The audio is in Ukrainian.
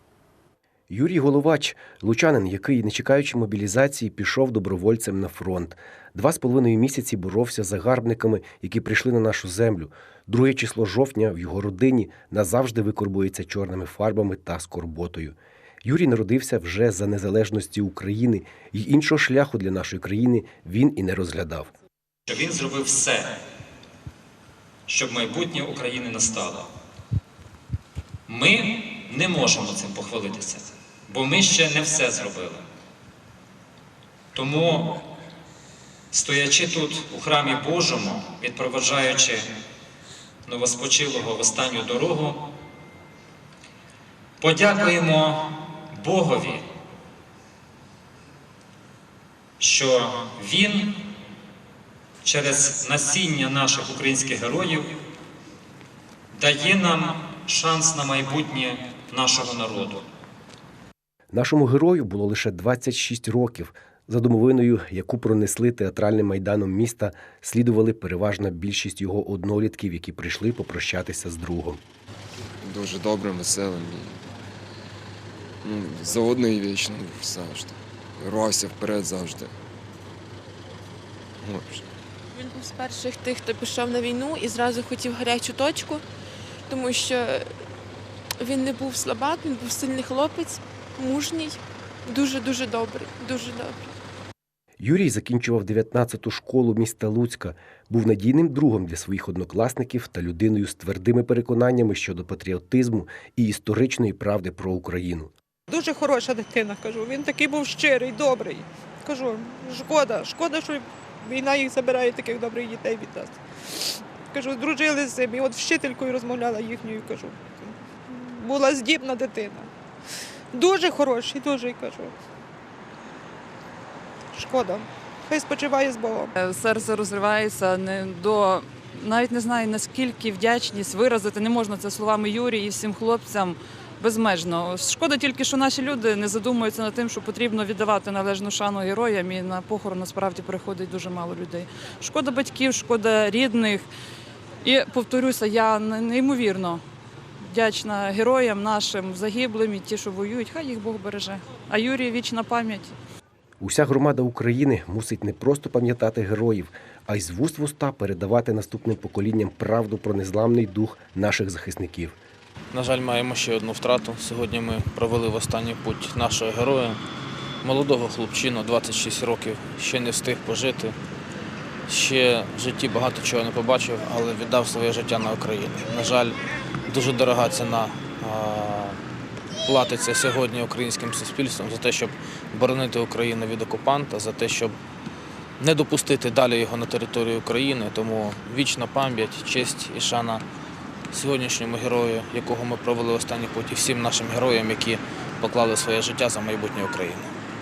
Юрій Головач, лучанин, який, не чекаючи мобілізації, пішов добровольцем на фронт. Два з половиною місяці боровся з загарбниками, які прийшли на нашу землю. Друге число жовтня в його родині назавжди викорбується чорними фарбами та скорботою. Юрій народився вже за незалежності України, і іншого шляху для нашої країни він і не розглядав. він зробив все, щоб майбутнє України настало. Ми не можемо цим похвалитися, бо ми ще не все зробили. Тому, стоячи тут у храмі Божому, відпроваджаючи новоспочилого в останню дорогу, подякуємо Богові, що Він через насіння наших українських героїв дає нам шанс на майбутнє нашого народу. Нашому герою було лише 26 років. За домовиною, яку пронесли театральним майданом міста, слідували переважна більшість його однолітків, які прийшли попрощатися з другом. дуже добрим, веселим і ну, заводний і вічно завжди. Рвався вперед завжди. Ой, Він був з перших тих, хто пішов на війну і зразу хотів гарячу точку, тому що він не був слабак, він був сильний хлопець, мужній, дуже-дуже добрий, дуже добрий. Юрій закінчував 19-ту школу міста Луцька, був надійним другом для своїх однокласників та людиною з твердими переконаннями щодо патріотизму і історичної правди про Україну. Дуже хороша дитина, кажу. Він такий був щирий, добрий. Кажу, шкода, шкода, що війна їх забирає таких добрих дітей від нас. Кажу, дружили з ним. І от вчителькою розмовляла їхньою, кажу. Була здібна дитина. Дуже хороший, дуже кажу. Шкода. Хай спочиває з Богом. Е, Серце розривається не до навіть не знаю наскільки вдячність виразити не можна це словами Юрії і всім хлопцям безмежно. Шкода тільки, що наші люди не задумуються над тим, що потрібно віддавати належну шану героям, і на похорон насправді приходить дуже мало людей. Шкода батьків, шкода рідних. І повторюся, я неймовірно вдячна героям нашим загиблим і ті, що воюють. Хай їх Бог береже. А Юрій вічна пам'ять. Уся громада України мусить не просто пам'ятати героїв, а й з вуст в уста передавати наступним поколінням правду про незламний дух наших захисників. На жаль, маємо ще одну втрату. Сьогодні ми провели в останній путь нашого героя, молодого хлопчину, 26 років, ще не встиг пожити. Ще в житті багато чого не побачив, але віддав своє життя на Україну. На жаль, дуже дорога ціна платиться сьогодні українським суспільством за те, щоб боронити Україну від окупанта, за те, щоб не допустити далі його на територію України. Тому вічна пам'ять, честь і шана сьогоднішньому герою, якого ми провели останній путь, і всім нашим героям, які поклали своє життя за майбутнє України.